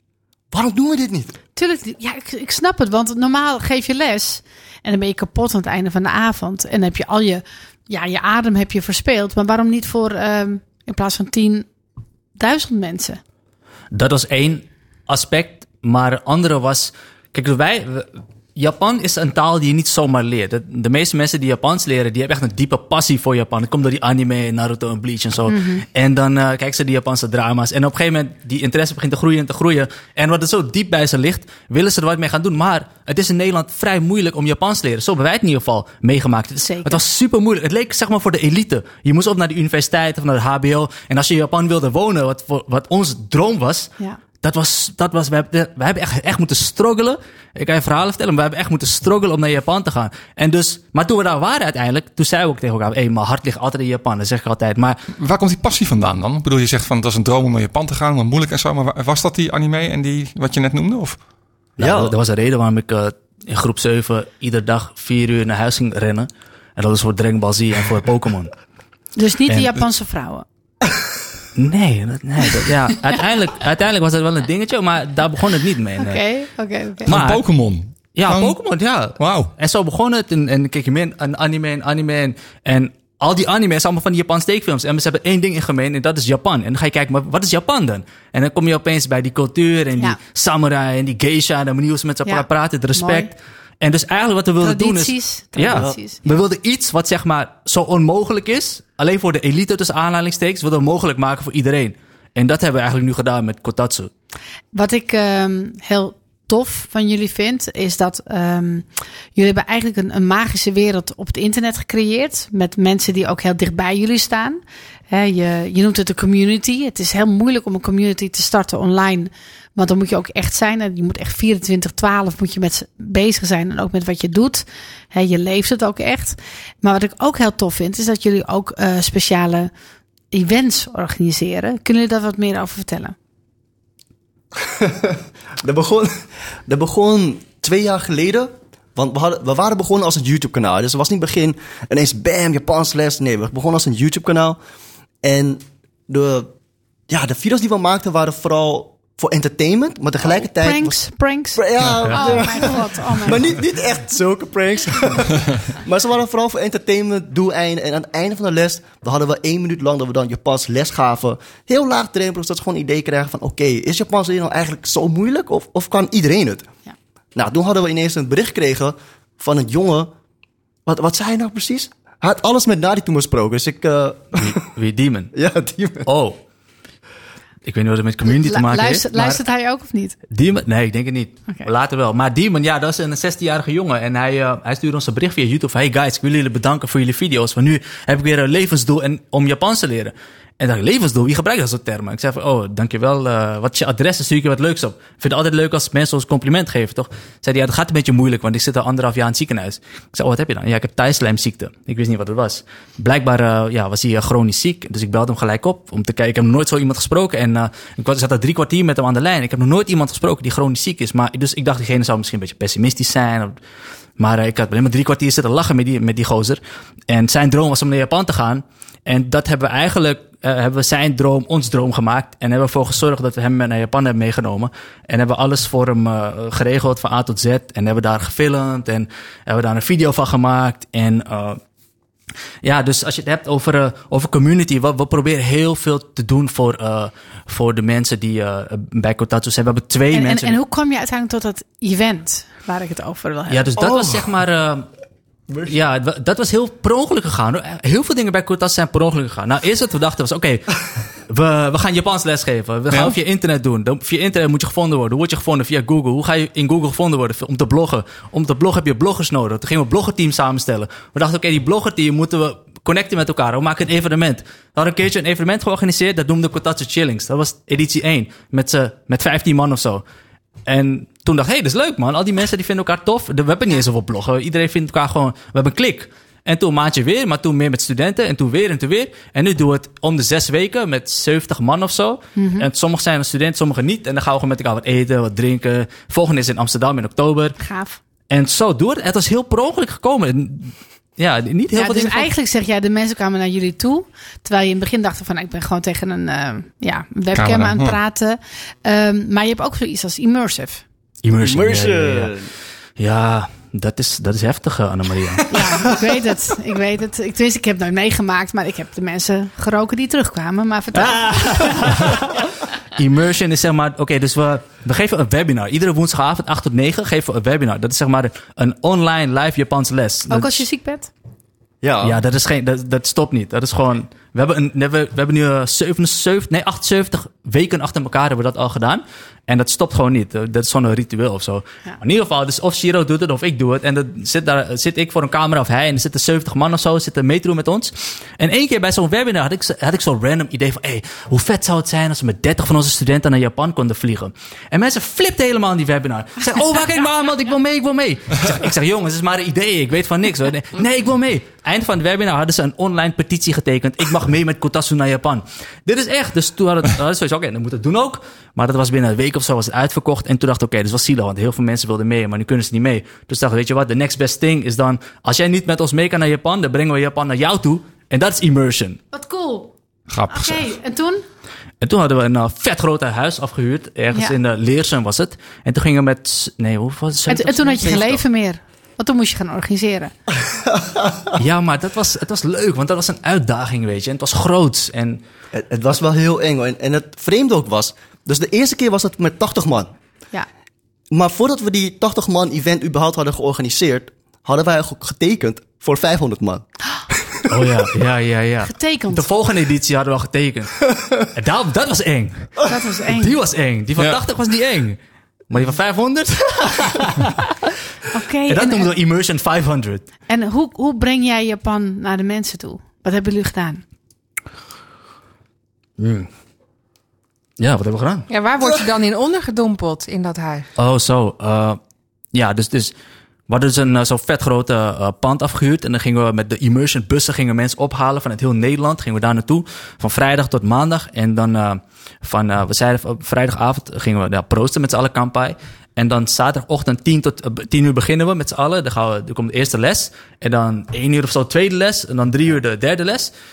Waarom doen we dit niet? Tuurlijk, ja, ik, ik snap het. Want normaal geef je les en dan ben je kapot aan het einde van de avond. En dan heb je al je, ja, je adem heb je verspeeld. Maar waarom niet voor, ehm, in plaats van 10.000 mensen? Dat was één aspect. Maar het andere was... Kijk, wij... we- Japan is een taal die je niet zomaar leert. De, de meeste mensen die Japans leren, die hebben echt een diepe passie voor Japan. Het komt door die anime, Naruto en Bleach en zo. En dan eh kijken ze die Japanse drama's. En op een gegeven moment, die interesse begint te groeien en te groeien. En wat er zo diep bij ze ligt, willen ze er wat mee gaan doen. Maar het is in Nederland vrij moeilijk om Japans te leren. Zo hebben wij het in ieder geval meegemaakt. Het, Zeker. het was super moeilijk. Het leek zeg maar voor de elite. Je moest op naar de universiteit of naar de HBO. En als je in Japan wilde wonen, wat, wat ons droom was, Ja. Dat was, dat was, we hebben, we hebben echt, echt moeten struggelen. Ik kan je verhalen vertellen, maar we hebben echt moeten struggelen om naar Japan te gaan. En dus, maar toen we daar waren uiteindelijk, toen zeiden we ook tegen elkaar, hé, mijn hart ligt altijd in Japan. Dat zeg ik altijd. Maar Waar komt die passie vandaan dan? Ik bedoel, je zegt van het was een droom om naar Japan te gaan, maar moeilijk en zo. Maar wa- was dat die anime en die wat je net noemde? Of? nou, Ja. dat was de reden waarom ik eh, in groep 7 iedere dag vier uur naar huis ging rennen. En dat is voor Dragon Ball Z en voor Pokémon. Dus niet de Japanse vrouwen. Nee, dat, nee dat, ja, uiteindelijk, uiteindelijk was dat wel een dingetje, maar daar begon het niet mee. nee. Oké, oké, oké. Maar- Pokémon. Ja, Pokémon, ja. Wauw. En zo begon het. En, en keek je meer een anime en anime. En, en al die anime's allemaal van die Japanse tekenfilms. En ze hebben één ding in gemeen en dat is Japan. En dan ga je kijken, maar wat is Japan dan? En dan kom je opeens bij die cultuur en Ja. die samurai en die geisha. De manier hoe ze met z'n Ja. praten, het respect. En dus eigenlijk wat we wilden doen is... Tradities. Ja, we wilden iets wat zeg maar zo onmogelijk is. Alleen voor de elite tussen aanhalingstekens. Wilden we mogelijk maken voor iedereen. En dat hebben we eigenlijk nu gedaan met Kotatsu. Wat ik ehm, heel tof van jullie vind, is dat ehm, jullie hebben eigenlijk een, een magische wereld op het internet gecreëerd. Met mensen die ook heel dicht bij jullie staan. Je, je noemt het een community. Het is heel moeilijk om een community te starten online. Want dan moet je ook echt zijn. En je moet echt 24-12 moet je met bezig zijn. En ook met wat je doet. Je leeft het ook echt. Maar wat ik ook heel tof vind, is dat jullie ook eh, speciale events organiseren. Kunnen jullie daar wat meer over vertellen? Dat begon, dat begon twee jaar geleden. Want we, hadden, we waren begonnen als een YouTube-kanaal. Dus het was niet begin ineens bam, Japans les. Nee, we begonnen als een YouTube-kanaal. En de, ja, de video's die we maakten waren vooral voor entertainment, maar tegelijkertijd... Pranks, pranks. was- ja, Oh mijn god, oh mijn maar niet, niet echt zulke pranks. maar ze waren vooral voor entertainment doeleinden. En aan het einde van de les, dan hadden we één minuut lang dat we dan Japans les gaven. Heel laagdrempelig, dat ze gewoon een idee krijgen van... Oké, is Japans leren nou eigenlijk zo moeilijk? Of, of kan iedereen het? Ja. Nou, toen hadden we ineens een bericht gekregen van een jongen. Wat, wat zei hij nou precies? Hij had alles met Nadi toen besproken. Dus ik... eh, Wie, wie Demon? ja, die... Oh. Ik weet niet wat het met community te maken heeft. luistert hij ook of niet? Demon? Nee, ik denk het niet. Later wel. Maar Demon, ja, dat is een 16-jarige jongen. En hij, eh, hij stuurde ons een bericht via YouTube. Hey guys, ik wil jullie bedanken voor jullie video's. Want nu heb ik weer een levensdoel en, om Japans te leren. En ik, levensdoel? Wie gebruikt dat soort termen? Ik zei van, oh, dankjewel. eh wat is je adres? Dan stuur ik je wat leuks op. Ik vind het altijd leuk als mensen ons compliment geven, toch? Zei ja, dat gaat een beetje moeilijk, want ik zit al anderhalf jaar in het ziekenhuis. Ik zei, oh, wat heb je dan? Ja, ik heb thuislijmziekte. Ik wist niet wat het was. Blijkbaar eh, ja, was hij eh, chronisch ziek. Dus ik belde hem gelijk op om te kijken. Ik heb nog nooit zo iemand gesproken. En ik zat er drie kwartier met hem aan de lijn. Ik heb nog nooit iemand gesproken die chronisch ziek is. Maar, dus ik dacht, diegene zou misschien een beetje pessimistisch zijn. Maar ik had alleen maar drie kwartier zitten lachen met die, met die gozer. En zijn droom was om naar Japan te gaan. En dat hebben we eigenlijk, hebben we zijn droom, ons droom gemaakt. En hebben we ervoor gezorgd dat we hem naar Japan hebben meegenomen. En hebben alles voor hem eh, geregeld van A tot Z. En hebben daar gefilmd en hebben daar een video van gemaakt. En eh, ja, dus als je het hebt over, eh, over community, we, we proberen heel veel te doen voor, eh, voor de mensen die eh, bij Kotatsu zijn. We hebben twee En, en, mensen. en hoe kwam je uiteindelijk tot dat event waar ik het over wil hebben? Ja, dus dat was zeg maar. Ja, dat was heel per ongeluk gegaan. Heel veel dingen bij Kotas zijn per ongeluk gegaan. Nou, eerst wat we dachten was: oké, we, we gaan Japans lesgeven. We gaan Ja. via internet doen. Dan, via internet moet je gevonden worden. Hoe word je gevonden? Via Google. Hoe ga je in Google gevonden worden? Om te bloggen. Om te bloggen heb je bloggers nodig. Toen gingen we een bloggerteam samenstellen. We dachten: oké, die bloggerteam moeten we connecten met elkaar. We maken een evenement. We hadden een keertje een evenement georganiseerd. Dat noemde Kotatsu Chillings. Dat was editie 1. Met, met 15 man of zo. En toen dacht ik, hé, hey, dat is leuk man. Al die mensen die vinden elkaar tof. We hebben niet eens zoveel bloggen. Iedereen vindt elkaar gewoon... We hebben een klik. En toen een maandje weer, maar toen meer met studenten. En toen weer en toen weer. En nu doen we het om de zes weken met 70 man of zo. En sommigen zijn een student, sommigen niet. En dan gaan we gewoon met elkaar wat eten, wat drinken. Volgende is in Amsterdam in oktober. Gaaf. En zo door het. Het was heel per ongeluk gekomen. Ja, niet heel Ja, veel dus dingen van- eigenlijk zeg jij, de mensen kwamen naar jullie toe. Terwijl je in het begin dacht van, ik ben gewoon tegen een eh, ja, webcam Camera, aan het hm. praten. Ehm, maar je hebt ook zoiets als immersive. Immersion. ja, Immersion. Ja, ja, ja. Ja, dat is, dat is heftig, eh, Annemaria. Ja, ik weet het. Ik weet het. Ik, tenminste, ik heb het nooit meegemaakt, maar ik heb de mensen geroken die terugkwamen. Maar vertel. Immersion is zeg maar, oké, dus we, we geven een webinar. Iedere woensdagavond 8 tot 9 geven we een webinar. Dat is zeg maar een online live Japans les. ook Dat- als je ziek bent? Ja. Ja, dat, is geen, dat, dat stopt niet. Dat is gewoon. We hebben, een, we hebben, we hebben nu eh, 77, nee, 78 weken achter elkaar hebben we dat al gedaan. En dat stopt gewoon niet. Dat is een ritueel of zo. In ieder geval, dus of Shiro doet het of ik doe het. En dan zit, daar, zit ik voor een camera of hij. En er zitten 70 man of zo zitten doen met ons. En één keer bij zo'n webinar had ik, had ik zo'n random idee van... Hey, hoe vet zou het zijn als we met 30 van onze studenten naar Japan konden vliegen? En mensen flipten helemaal in die webinar. Ze zeiden, oh, waar kijk maar man. Ik wil mee, ik wil mee. Ik zeg, ik zeg, jongens, het is maar een idee. Ik weet van niks. Hoor. Nee, Nee, ik wil mee. Eind van het webinar hadden ze een online petitie getekend. Ik mag mee met Kotatsu naar Japan. Dit is echt. Dus toen hadden we zoiets, oké, dan moet het doen ook. Maar dat was binnen een week of zo was het uitverkocht. En toen dacht ik, oké, dus was zielig. Want heel veel mensen wilden mee, maar nu kunnen ze niet mee. Dus dacht ik, weet je wat, de next best thing is dan... Als jij niet met ons mee kan naar Japan, dan brengen we Japan naar jou toe. En dat is immersion. Wat cool. Grappig Oké, en toen? En toen hadden we een eh, vet groot huis afgehuurd. Ergens Ja. in de Leersum was het. En toen gingen we met... Nee, hoe was het? En, en toen had je geen leven meer. Want toen moest je gaan organiseren. Ja, maar dat was, het was leuk, want dat was een uitdaging, weet je. En het was groots. En Het, het was wel heel eng. En, en het vreemde ook was... Dus de eerste keer was het met 80 man. Ja. Maar voordat we die 80 man event überhaupt hadden georganiseerd... hadden wij ook getekend voor 500 man. Oh ja, ja, ja, ja. Getekend. De volgende editie hadden we al getekend. En dat, dat was eng. Dat was eng. Die was eng. Die van Ja. 80 was niet eng. Maar die van 500? Oké. En dat en, noemen we Immersion 500. en hoe, hoe breng jij Japan naar de mensen toe? Wat hebben jullie gedaan? Ja, wat hebben we gedaan? Ja, waar word je dan in ondergedompeld in dat huis? Oh, zo. eh, ja, dus, dus we hadden dus een eh, zo'n vet grote eh, pand afgehuurd. En dan gingen we met de immersion bussen gingen mensen ophalen vanuit heel Nederland. Gingen we daar naartoe. Van vrijdag tot maandag. En dan eh, van, eh, we zeiden vrijdagavond gingen we proosten met z'n allen kampai. En dan zaterdagochtend 10 tot eh, 10 uur beginnen we met z'n allen. Dan, gaan we, dan komt de eerste les. En dan 1 uur of zo tweede les. En dan 3 uur de derde les.